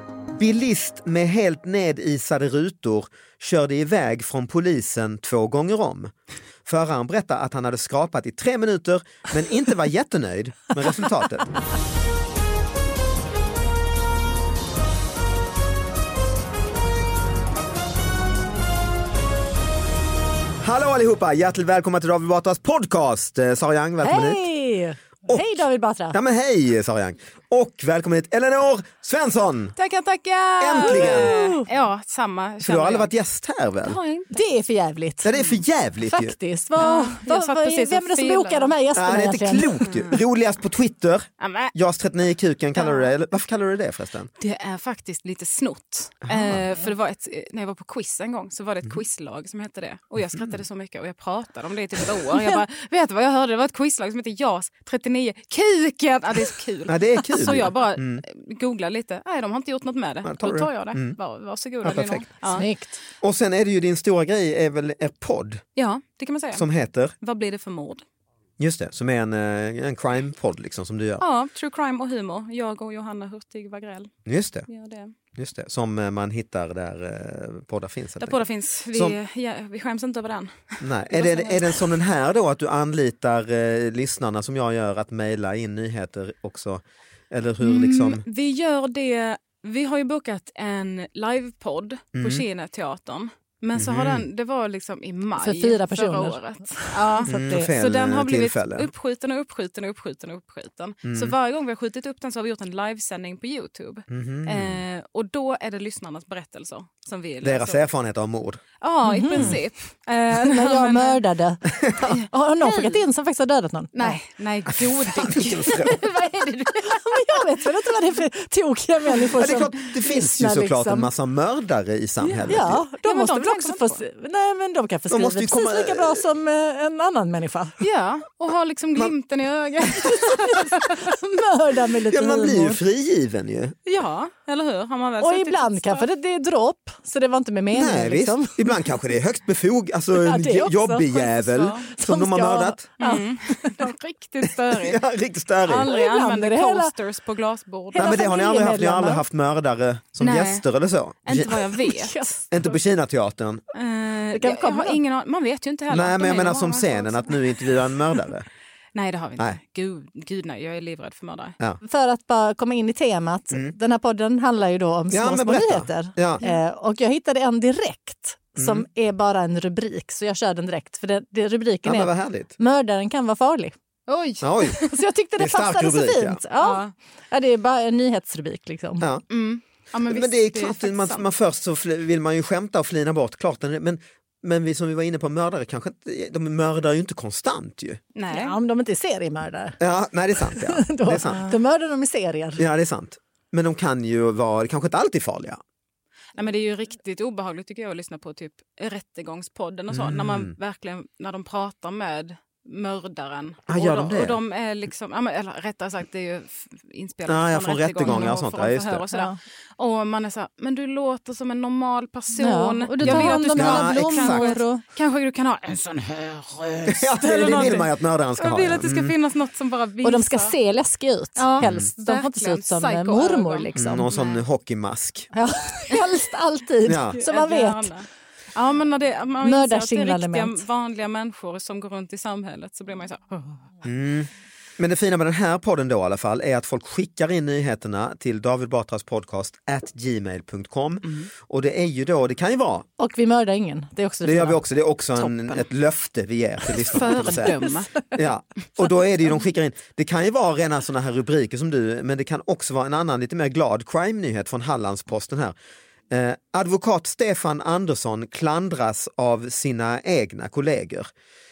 Bilist med helt nedisade rutor körde iväg från polisen två gånger om. Föraren berättade att han hade skrapat i tre minuter men inte var jättenöjd med resultatet. Hallå allihopa! Hjärtligt välkomna till David Batras podcast. Eh, Sara Young, välkommen hit. Hej! Och- Hej David Batra! Ja men hej Sara Young! Och välkommen hit Eleanor Svensson! Tackar, tackar! Äntligen! Ja, samma. För du har känner aldrig jag. varit gäst här väl? Det är för jävligt. Ja, det är för jävligt ju. Faktiskt. Vad- vad- satt vad- precis och vem är det som filade. bokar de här gästerna Ja, det är inte egentligen? klokt ju. Roligast på Twitter. Mm. Ja, men, JAS 39 Kuken kallar du det. Eller, varför kallar du det förresten? det är faktiskt lite snott. Eh, för det var ett, eh, när jag var på quiz en gång så var det Mm. ett quizlag som hette det. Och jag skrattade så mycket och jag pratade om det i typ ett år. Jag bara, vet du vad jag hörde? Det var ett quizlag som hette JAS 39 Kuken! Ja, det är så kul. Ja, det är kul. Så ju. Mm. jag bara eh, googlade lite. Nej, de har inte gjort något med det. Ja, tar Då du tar det. jag det. Mm. Var, varsågoda Ja, Elinor. perfekt. Ja. Snyggt. Och sen är det ju din stora grej är väl er podd ja, det kan man säga. som heter, Vad blir det för mord? just det, som är en, eh, en crime-podd liksom som du gör. Ja, true crime och humor. Jag och Johanna Hurtig Wagrell Just det, gör det. just det. Som eh, man hittar där eh, poddar finns. helt Där båda finns. Vi, Som- ja, vi skäms inte över den. Nej. Är, det, är den som den här då, att du anlitar eh, lyssnarna som jag gör att mejla in nyheter också? Eller hur liksom? Mm, vi gör det. Vi har ju bokat en livepodd på Mm. Kina teatern. Men så har Mhm. den, det var liksom i maj För fyra personer. förra året. Ja. Så att Mm, det, fel Så den eh, har blivit tillfälle. uppskjuten och uppskjuten och uppskjuten och uppskjuten. Mm. Så varje gång vi har skjutit upp den så har vi gjort en livesändning på Youtube. Mhm. Eh, och då är det lyssnarnas berättelser som vi Deras Mhm. läser upp. erfarenhet av mord. Ja, i princip. Eh, när jag men- mördade. Har någon skickat in som faktiskt har dödat någon? Nej, nej, gode gud. Vad är det du Men jag vet väl inte vad det är för tokiga människor Ja, det, är som... klart, det finns ju lyssnar, såklart Alltså, liksom. en massa mördare i samhället. Ja, de Ja, men måste de väl också tänker få... inte Nej, men de kan få skriva måste ju precis komma- lika bra som eh, en annan människa. Ja, och har liksom glimten i ögat. Mörda med lite Ja, man blir ju humor. frigiven ju. Ja, eller hur? Har man väl Och suttit ibland ett kanske straff? det, det är dropp, så det var inte med meningen. Nej, liksom. visst. Ibland kanske det är högt befog, alltså Ja, en det också. jobbig jävel som, Som de har ska- mördat. Mm. Det är Riktigt störigt. Ja, riktigt störig. Aldrig Ibland är använder det hela- coasters på glasbord. Nej, men det har ni aldrig haft, ni har familjemedlemmar. aldrig haft mördare som Nej. gäster eller så? Inte vad jag vet. Yes. Inte på Kinateatern? Eh, kan jag, jag komma. har ingen an- Man vet ju inte heller. Nej, De men jag är menar ju som bara- scenen, att nu intervjua en mördare. Nej, det har vi inte. Nej. Gud, gud nej, jag är livrädd för mördare. För att bara komma in i temat, den här podden handlar ju då om små, Mm. Ja, men små berätta. nyheter. Ja. Mm. Eh, och jag hittade en direkt som är bara en rubrik, så jag kör den direkt. För det, det, Ja, rubriken men vad är härligt. “Mördaren kan vara farlig”. Oj! Oj, Så jag tyckte Det det, är stark passade så rubrik, ja. fint. Ja. Ja, det är bara en nyhetsrubrik liksom. ja. Mm. Ja, men, visst, Men det är klart, faktiskt man, sant. man först så fl- vill man ju skämta och flina bort, klart. Men, men vi som vi var inne på, mördare kanske inte, de mördar ju inte konstant ju. Nej. Ja, om de inte är seriemördare. Ja, nej det är sant. Ja. Då, Det är sant. då mördar de i serier. Ja, det är sant. Men de kan ju vara kanske inte alltid farliga. Nej, men det är ju riktigt obehagligt tycker jag att lyssna på typ Rättegångspodden och så. Mm. När, man verkligen, när de pratar med mördaren. Ah, gör och, de det? och de är liksom, ja, men, eller rättare sagt det är ju f- inspelat Ah, ja, från från rättegångar och sånt. från Ja, just förhör det. Och, sådär. och man är så här, men du låter som en normal person. Ja, och du tar vill att hand om ska- alla alla Ja, exakt. blommor. blommor Och... Kanske du kan ha en sån här röst. Ja, det, eller det vill någonting. man ju att mördaren ska Jag ha. vill ja. att det ska Mm. finnas något som bara visar. och de ska se läskiga ut Ja, helst. De får inte se verkligen. ut som eh, Psycho-ögon. mormor liksom. Mm, Någon sån Nej. hockeymask. Ja, helst alltid. Ja. Så man vet. Gärna. Ja, men när det, man inser att det är Mördarsignalement. riktiga vanliga människor som går runt i samhället så blir man ju så här... Mm. Men det fina med den här podden då i alla fall är att folk skickar in nyheterna till David Batras podcast at gmail.com Mm. och det är ju då, det kan ju vara, Och vi mördar ingen. Det är också det, det gör fina. vi också, det är också en, ett löfte vi ger till lyssnarna. kan man säga. Föredöma. Ja, och då är det ju de skickar in. Det kan ju vara rena sådana här rubriker som du, men det kan också vara en annan lite mer glad crime-nyhet från Hallandsposten här. Eh, advokat Stefan Andersson klandras av sina egna kollegor.